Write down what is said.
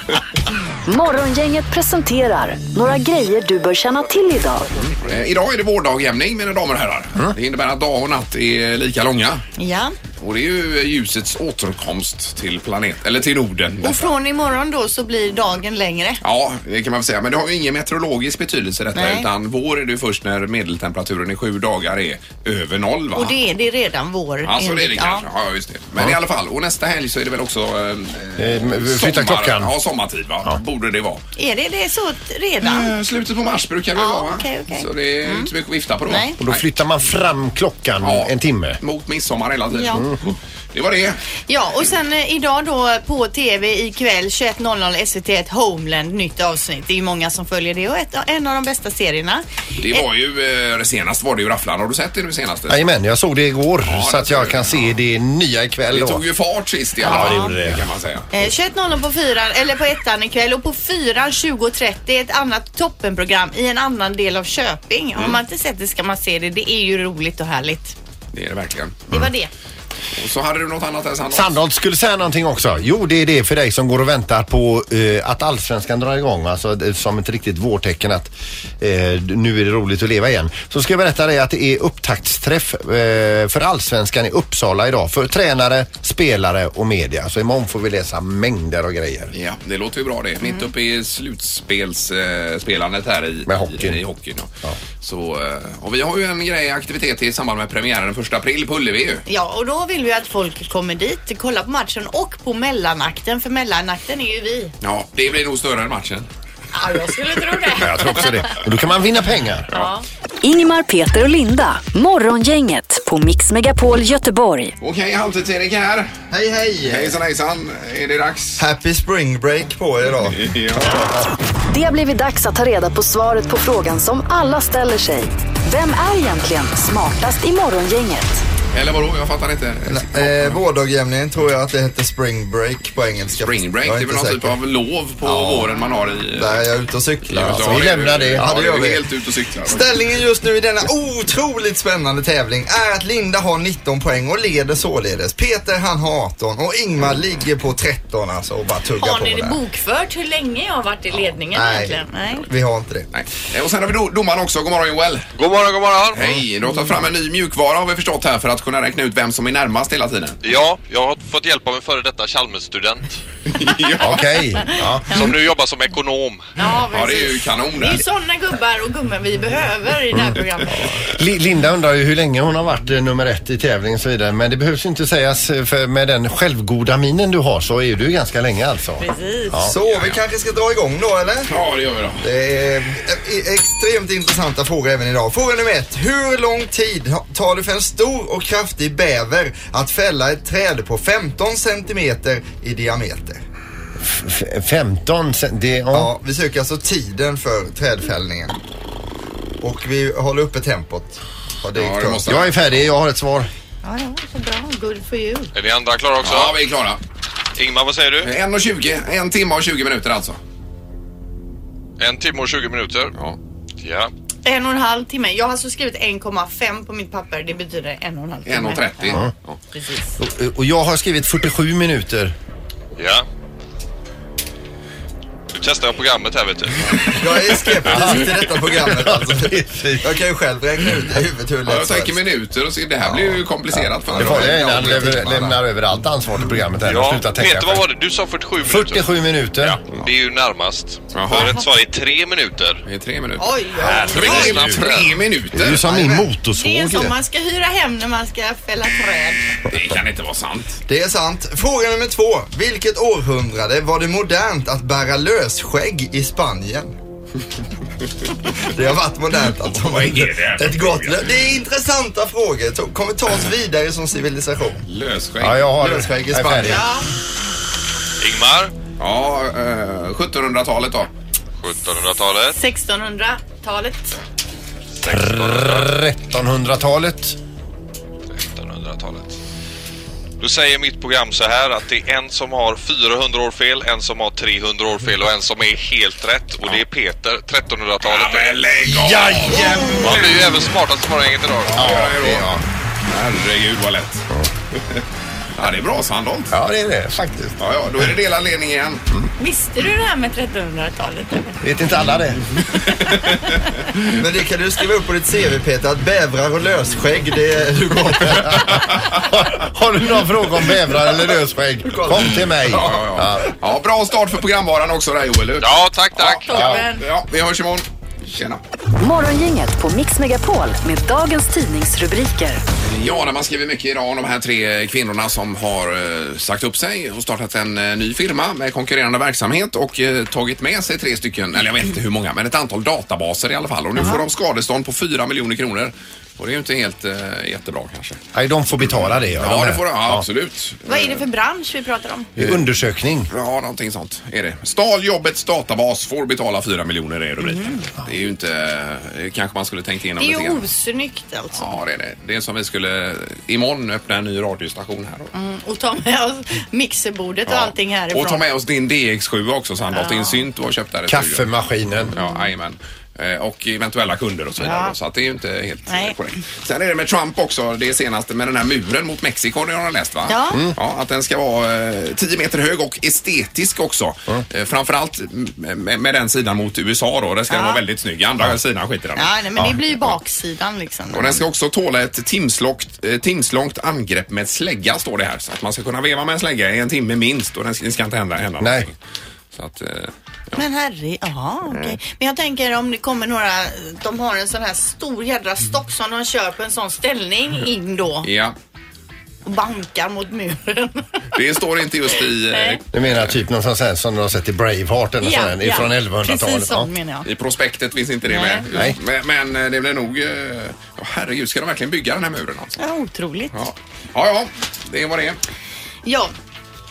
Morgongänget presenterar några grejer du bör känna till idag. Eh, Idag är det vårdagjämning mina damer och herrar. Mm. Det innebär att dag och natt är lika långa. Ja. Och det är ju ljusets återkomst till planet, eller till Norden. Och från imorgon då så blir dagen längre. Ja, det kan man väl säga. Men det har ju ingen meteorologisk betydelse detta Nej. utan vår är det ju först när medeltemperaturen i sju dagar är över noll va? Och det är det redan vår. Alltså det är det enligt- kanske. Ja. Ja, just det. Men i alla fall. Och nästa helg så är det väl också... eh, Eh, men flytta sommar- klockan. Ja, sommartid va? Borde det vara. Är det, det är så t- redan? Eh, Slutet på mars brukar det Ja, vara va? okej, okej. Mm. Så det är inte så mycket att vifta på då. Nej. Och då flyttar man fram klockan Ja. en timme. Mot midsommar hela tiden. Ja. Mm. Det var det. Ja, och sen eh, idag då på TV ikväll 21.00 SVT1 E Homeland, nytt avsnitt. Det är ju många som följer det och ett, en av de bästa serierna. Det var ju... eh, Senast var det ju Rafflan. Har du sett det nu senaste? Jajamän, jag såg det igår så det att jag ser kan se det nya ikväll Det då. tog ju fart sist i alla Ja, det fall. gjorde det. kan man säga. Eh, 21.00 på fyran, eller på ettan ikväll och på fyran 20.30 ett annat toppenprogram i en annan del av Köping. Mm. Har man inte sett det ska man se det. Det är ju roligt och härligt. Det är det verkligen. Det var det. Och så hade du något annat där Sandholt? Sandholt skulle säga någonting också. Jo, det är det för dig som går och väntar på eh, att allsvenskan drar igång. Alltså eh, som ett riktigt vårtecken att eh, nu är det roligt att leva igen. Så ska jag berätta dig att det är upptaktsträff eh, för allsvenskan i Uppsala idag. För tränare, spelare och media. Så imorgon får vi läsa mängder av grejer. Ja, det låter ju bra det. Mitt uppe i slutspelsspelandet här i, Med hockeyn. i, i hockeyn. Ja. Ja. Så, eh, och vi har ju en grej, aktivitet i samband med premiären den 1 april på Ullevi ju. Ja, och då vill vi att folk kommer dit, kollar på matchen och på mellanakten, för mellanakten är ju vi. Ja, det blir nog större än matchen. Ja, jag skulle tro Ja, jag det. tror också det. Och då kan man vinna pengar. Ja. Ingmar, Peter och Linda. Morgongänget på Mix Megapol Göteborg. Okej, Halvtids-Erik här. Hej hej! Hejsan hejsan, är det dags? Happy spring break på er då. Ja. Det har blivit dags att ta reda på svaret på frågan som alla ställer sig. Vem är egentligen smartast i morgongänget? Eller vadå, jag fattar inte. Eh, Vårdagjämningen tror jag att det heter spring break på engelska. Spring break, det Jag är är väl inte någon typ säker. av lov på våren man har i... Där jag är ute och cyklar. Ja, alltså. vi lämnar det. Ja, Ja, det det gör är vi. helt ute och cyklar. Ställningen just nu i denna otroligt spännande tävling är att Linda har 19 poäng och leder således. Peter han har 18 och Ingmar ligger på 13 alltså och bara tuggar Har på ni det där. bokfört hur länge jag har varit i ledningen Nej, egentligen? Nej. vi har inte det. Nej. Eh, Och sen har vi do- domaren också. God morgon Joel. God morgon, god morgon. Hej, du har tagit fram en ny mjukvara har vi förstått här för att kunna räkna ut vem som är närmast hela tiden. Ja, jag har fått hjälp av en före detta Chalmers-student. ja. Okej. Ja. Som nu jobbar som ekonom. Ja, ja, det är ju precis. kanon Mm. Det är där. ju sådana gubbar och gummor vi behöver i det här programmet. Li- Linda undrar ju hur länge hon har varit eh, nummer ett i tävlingen och så vidare. Men det behövs inte sägas eh, för med den självgoda minen du har så är du ju ganska länge alltså. Precis. Så vi kanske ska dra igång då eller? Ja, det gör vi då. Det är eh, extremt intressanta frågor även idag. Fråga nummer ett. Hur lång tid tar det för en stor och kraftig bäver att fälla ett träd på 15 centimeter i diameter? F- 15 sen, det, ja. Ja, vi söker alltså tiden för trädfällningen. Och vi håller uppe tempot. Ja, det är Ja, det klart. måste- Jag är färdig, jag har ett svar. Ja, det var så bra. Good for you. Är ni andra klara också? Ja, vi är klara. Ingmar, vad säger du? 1.20, en timme och 20 minuter alltså. En timme och 20 minuter. Ja. Ja. En och en halv timme. Jag har alltså skrivit 1,5 på mitt papper. Det betyder en och en halv timme. 1.30. Ja, Ja. precis. Och, och jag har skrivit 47 minuter. Ja. Nu testar jag programmet här vet du. Jag är skeptisk till detta programmet alltså. Precis. Jag kan ju själv räkna ut i huvudet hur Ja, lätt jag som tänker helst. minuter och så. Det här blir ju komplicerat för Det mig. var det innan han Ja, lever- timmarna. lämnar över allt ansvar till programmet här. Ja, Sluta tänka Peter vad själv. var det? Du sa 47 minuter. 47 minuter. Ja, det är ju närmast. Jaha. För rätt svar är tre minuter. Det är tre minuter. Oj, oj, Tre, oj. tre, tre Det är ju minuter? som min Det är motorsåg. som det. man ska hyra hem när man ska fälla träd. Det kan inte vara sant. Det är sant. Fråga nummer två. Vilket århundrade var det modernt att bära lösskägg i Spanien? Det har varit modernt att de har Vad är det? ett gott lö- Det är intressanta frågor. To- Kommer ta oss vidare som civilisation. Lösskägg. Ja, jag har Lösskägg i jag är färdig. Spanien. Ingmar, Ja, eh, 1700-talet då. 1700-talet. 1600-talet. 1300-talet. 1900-talet. Då säger mitt program så här att det är en som har 400 år fel, en som har 300 år fel och en som är helt rätt och det är Peter, 1300-talet. lägg av! Jajamän! Man blir ju även smartast i morgongänget idag. Ja, det är jag. Herregud vad lätt. Ja, det är bra Sandholt. Ja, det är det faktiskt. Mm. Ja, ja, då är det delad ledning igen. Visste du det här med 1300-talet? eller? Vet inte alla det? Men det kan du skriva upp på ditt CV Peter, att bävrar och lösskägg, det är du går på. Har du någon fråga om bävrar eller lösskägg? Kom till mig. Ja, ja, ja. ja, bra start för programvaran också där Joel. Ja, tack, tack. Toppen. ja, vi hörs imorgon. Tjena. Morgongänget på Mix Megapol med dagens tidningsrubriker. Ja, när man skriver mycket idag om de här tre kvinnorna som har eh, sagt upp sig och startat en eh, ny firma med konkurrerande verksamhet och eh, tagit med sig tre stycken, eller jag vet inte hur många, men ett antal databaser i alla fall. Och nu får de skadestånd på 4 miljoner kronor. Och det är ju inte helt eh, jättebra kanske. Nej, de får betala det. de Ja, här. det får de. Ja, absolut. Vad är det för bransch vi pratar om? Det är Undersökning. Ja, någonting sånt är det. Stal jobbets databas, får betala 4 miljoner är rubriken. Det är ju inte... eh, kanske man skulle tänkt igenom Det är lite ju grann. osnyggt alltså. Ja, det är det. Det är som vi skulle imorgon öppna en ny radiostation här. Då. Och ta med oss mixerbordet och Mm, allting härifrån. Och ta med oss din DX7 också Sandholt, din synt du har köpt där i studion. Kaffemaskinen. Ja, jajamän. Eh, Och eventuella kunder och så vidare. Så att det är ju inte helt eh, Nej. korrekt. Sen är det med Trump också, det senaste med den här muren mot Mexiko, det har han läst va? Mm. Ja. Mm. ja. Att den ska vara eh, 10 meter hög och estetisk också. Eh, Framförallt m- med, med den sidan mot USA då, där ska den vara väldigt snygg. Andra sidan skiter han i. Ja, nej, men det blir ju baksidan liksom. Och den ska också tåla ett timslångt, eh, timslångt angrepp med slägga står det här. Så att man ska kunna veva med en slägga i en timme minst och den ska, det ska inte hända, hända Nej. någonting. Så att, eh, Men herre, ja okej. Mm. Men jag tänker om det kommer några, de har en sån här stor jädra stock som de kör på en sån ställning in då ja. och bankar mot muren. Det står inte just i, eh, Du menar typ någon sån här som du har sett i Braveheart eller Ja, sån här, ifrån ja. 1100-talet? Precis Ja. sån menar jag. i prospektet finns inte det med. Nej. Men, men eh, det blir nog... eh, Ja, herregud, ska de verkligen bygga den här muren alltså? Ja, otroligt. Ja, ja, ja det var det. Ja.